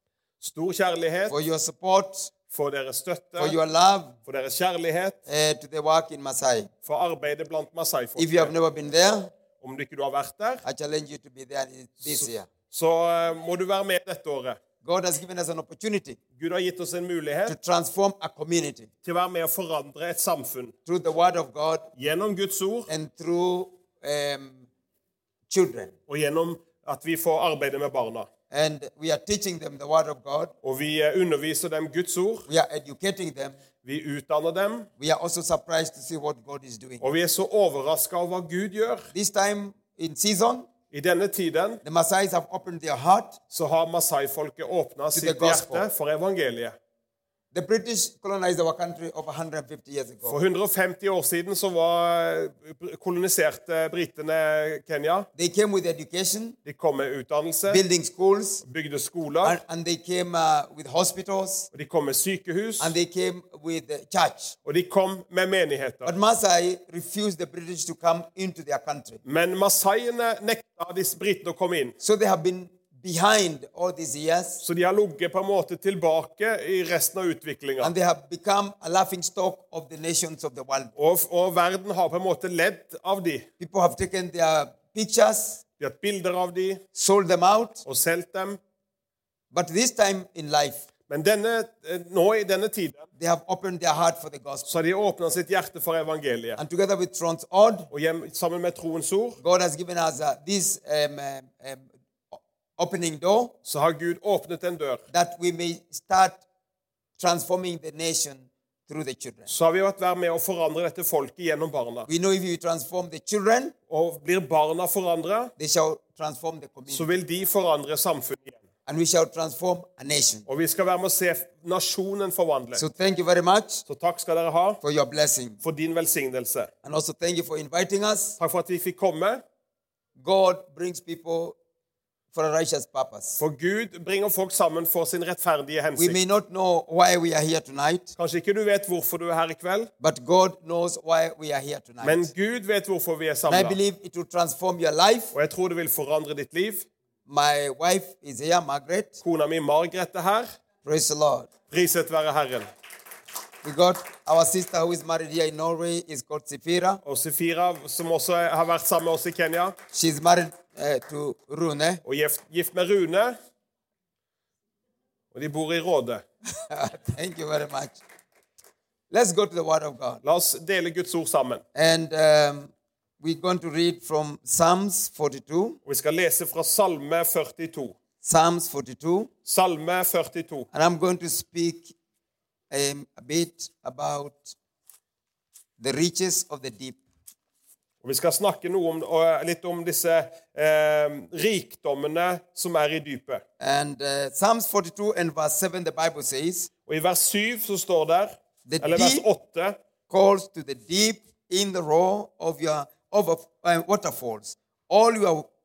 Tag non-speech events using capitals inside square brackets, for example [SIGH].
Stor kjærlighet for your support, for deres for støtte, your love for deres kjærlighet, uh, to the work in Masai. for arbeidet blant If you have Masai-folket. never been there, Om du ikke du har vært der, I challenge you to be there this year. så eh, må du være med dette året. God has given us an opportunity Gud har gitt oss en to mulighet transform a community til å være med å forandre et samfunn through the Word of God gjennom Guds ord and through um, children. og gjennom at vi får arbeide med barna. And we are teaching them the Word of God. Og vi eh, underviser dem Guds ord, We are educating them. vi utdanner dem, We are also surprised to see what God is doing. og vi er så overraska over hva Gud gjør. This time in season, I denne tiden the Masais have opened their heart. så har masai-folket åpna the sitt gospel. hjerte for evangeliet. The British colonized our country over 150 years ago. For 150 år siden så var, eh, koloniserte britene Kenya. They came with education, De kom med utdannelse, building schools, bygde skoler, and, and they came uh, with hospitals, og de kom med sykehus, and they came with uh, church. og de kom med But menigheter. Masai refused the British to come into their country. Men masaiene nekta disse britene å komme inn. So they have been behind all these years, Så de har ligget på en måte tilbake i resten av utviklinga. and they have become a laughing stock of the nations of the world. Og, og verden har på en måte ledd av de. People have taken their pictures, De har hatt bilder av de sold them out, og solgt dem. but this time in life, Men denne, eh, nå i denne tiden they have opened their heart for the gospel. så har de åpna sitt hjerte for evangeliet. And together with Trans Odd, Og hjem, sammen med troens ord God has given us uh, this um, um, um, opening door så har Gud åpnet en dør. that we may start transforming the nation through the children. Så har vi vært vær med å forandre dette folket gjennom barna. We know if you transform the children, Og blir barna forandra, they shall transform the community, så vil de forandre samfunnet igjen. and we shall transform a nation. Og vi skal være med å se nasjonen forvandle. So thank you very much Så takk skal dere ha for your blessing. for din velsignelse. And also thank you for inviting us. Takk for at vi fikk komme. God brings people for a righteous purpose. For Gud bringer folk sammen for sin rettferdige We hensikt. may not know why we are here tonight, Kanskje ikke du vet hvorfor du er her i kveld, but God knows why we are here tonight. men And Gud vet hvorfor vi er I samla. believe it will transform your life. Og jeg tror det vil forandre ditt liv. My wife is here, Margaret. Kona mi Margrethe er her. Praise the Lord. Priset være Herren. We got our sister who is married here in Norway is called Sefira. Og Sefira, som også er- har vært sammen med oss i Kenya, She's married uh, to Rune. [LAUGHS] og gift, gift med Rune. Og de bor i Råde. Thank you very much. Let's go to the Word of God. La oss dele Guds ord sammen. And um, we're going to read from Psalms 42. Og Vi skal lese fra Salme 42. Psalms 42. Salme 42. And I'm going to speak um, a bit about the riches of the deep. Og Vi skal snakke noe om, og litt om disse eh, rikdommene som er i dypet. And uh, Psalms 42 and verse 7, the Bible says, Og I vers 7 så står The det, eller vers deep- 8 calls to the deep in the roar of your over, uh, waterfalls. All your